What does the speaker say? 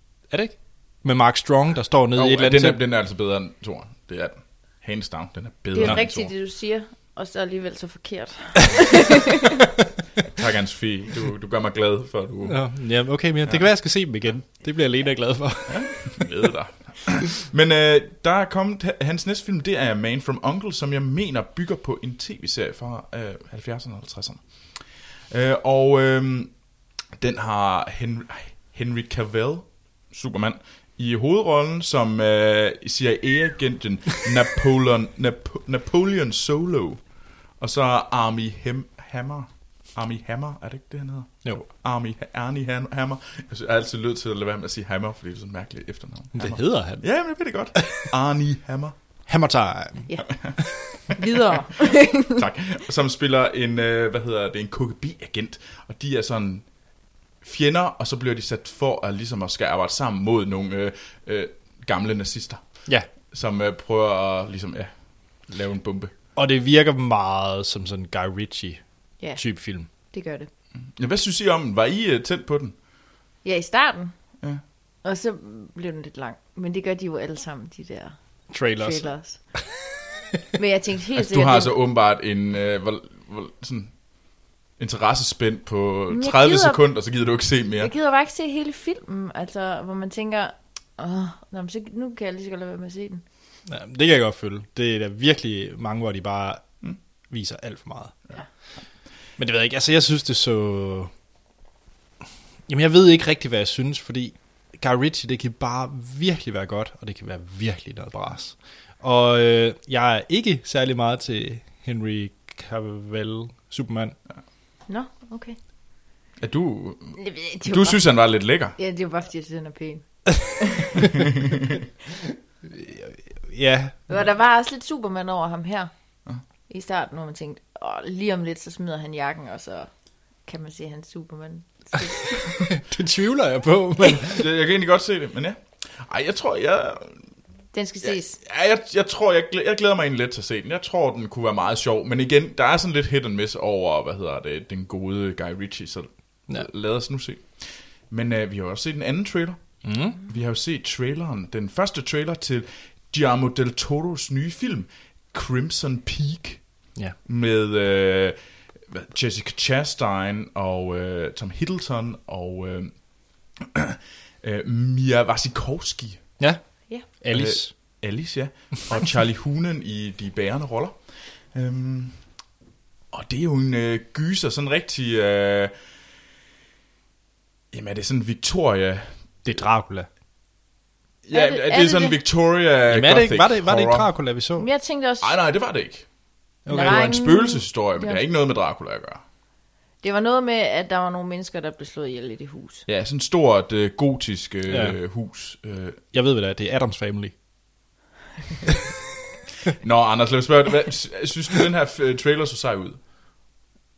Er det ikke? Med Mark Strong, der står nede i Jo, et eller andet... den, er, tempel. den er altså bedre end Toren. Det er den. Hands down, den er bedre det er end rigtigt, Toren. det du siger, og så alligevel så forkert. Tak, hans Fie. Du, du gør mig glad for, at du Nå, ja, okay, men det kan være, jeg skal se dem igen. Det bliver Lena glad for. med dig. Men øh, der er kommet, h- hans næste film, det er Man from Uncle, som jeg mener bygger på en tv-serie fra øh, 70'erne og 50'erne. Øh, og øh, den har Henry, Henry Cavill, Superman, i hovedrollen som øh, CIA-agenten Napoleon, Napo- Napoleon Solo. Og så Army Hem, Hammer. Army Hammer, er det ikke det, han hedder? Jo. Army, Arnie Han- Hammer. Jeg synes, jeg er altid nødt til at lade være med at sige Hammer, fordi det er sådan et mærkeligt efternavn. Det Hammer. hedder han. Ja, men det ved det godt. Arnie Hammer. Hammer time. Ja. Videre. tak. Som spiller en, øh, hvad hedder det, en KGB-agent. Og de er sådan fjender, og så bliver de sat for at ligesom at skal arbejde sammen mod nogle øh, øh, gamle nazister, Ja, som øh, prøver at ligesom, ja, lave en bombe. og det virker meget som sådan en Guy Ritchie-type Ja, film. det gør det. Ja, hvad synes I om den? Var I øh, tændt på den? Ja, i starten. Ja. Og så blev den lidt lang. Men det gør de jo alle sammen, de der Trailers. Trailer. trailers. Men jeg tænkte helt Altså, du sikkert, har det- altså åbenbart en øh, hvor, hvor, sådan interessespænd på Men jeg 30 gider- sekunder, så gider du ikke se mere. Jeg gider bare ikke se hele filmen, altså, hvor man tænker, åh, nå, men så, nu kan jeg lige så godt lade være med at se den. Ja, det kan jeg godt følge. Det er der virkelig mange, hvor de bare mm. viser alt for meget. Ja. Men det ved jeg ikke. Altså, jeg synes det så... Jamen, jeg ved ikke rigtig, hvad jeg synes, fordi Guy Ritchie, det kan bare virkelig være godt, og det kan være virkelig noget bras. Og øh, jeg er ikke særlig meget til Henry Cavill, Superman. Nå, okay. Er du, Det, det er jo du bare, synes, han var lidt lækker. Ja, det er jo bare, fordi jeg synes, den er pæn. Ja, Og der var også lidt Superman over ham her i starten, hvor man tænkte, åh, lige om lidt, så smider han jakken, og så kan man se hans Superman. det tvivler jeg på, men... Jeg, jeg kan egentlig godt se det, men ja. Ej, jeg tror, jeg, Den skal Ja, ses. Ja, jeg, jeg tror, jeg, glæ- jeg glæder mig egentlig lidt til at se den. Jeg tror, den kunne være meget sjov. Men igen, der er sådan lidt hit and miss over, hvad hedder det, den gode Guy Ritchie, så ja. Ja. lad os nu se. Men øh, vi har jo også set en anden trailer. Mm. Vi har jo set traileren, den første trailer til Guillermo del Toros nye film, Crimson Peak. Ja. med øh, hvad, Jessica Chastain og øh, Tom Hiddleston og øh, øh, Mia Wasikowski. Ja, Ja. Alice. Øh, Alice, ja. Og Charlie Hunen i de bærende roller. Øhm, og det er jo en øh, gyser, sådan rigtig... Øh, jamen, er det sådan Victoria... Det er Dracula. Ja, er det, er det sådan det? Victoria Jamen, er det ikke, var, det, var det ikke Gothic horror? Dracula, vi så? Men jeg tænkte også, Nej, nej, det var det ikke. Okay. Det var en Drengen- spøgelseshistorie, men det Ja. har ikke noget med Dracula at gøre. det var noget med, at der var nogle mennesker, der blev slået ihjel i det hus. Ja, sådan et stort øh, gotisk øh, Ja. ja. hus. Øh. Jeg ved, hvad det er. Det er Adams Family. Nå, Anders, lad mig spørge, dig, hvad, sy- synes du, den her øh, trailer så sej ud?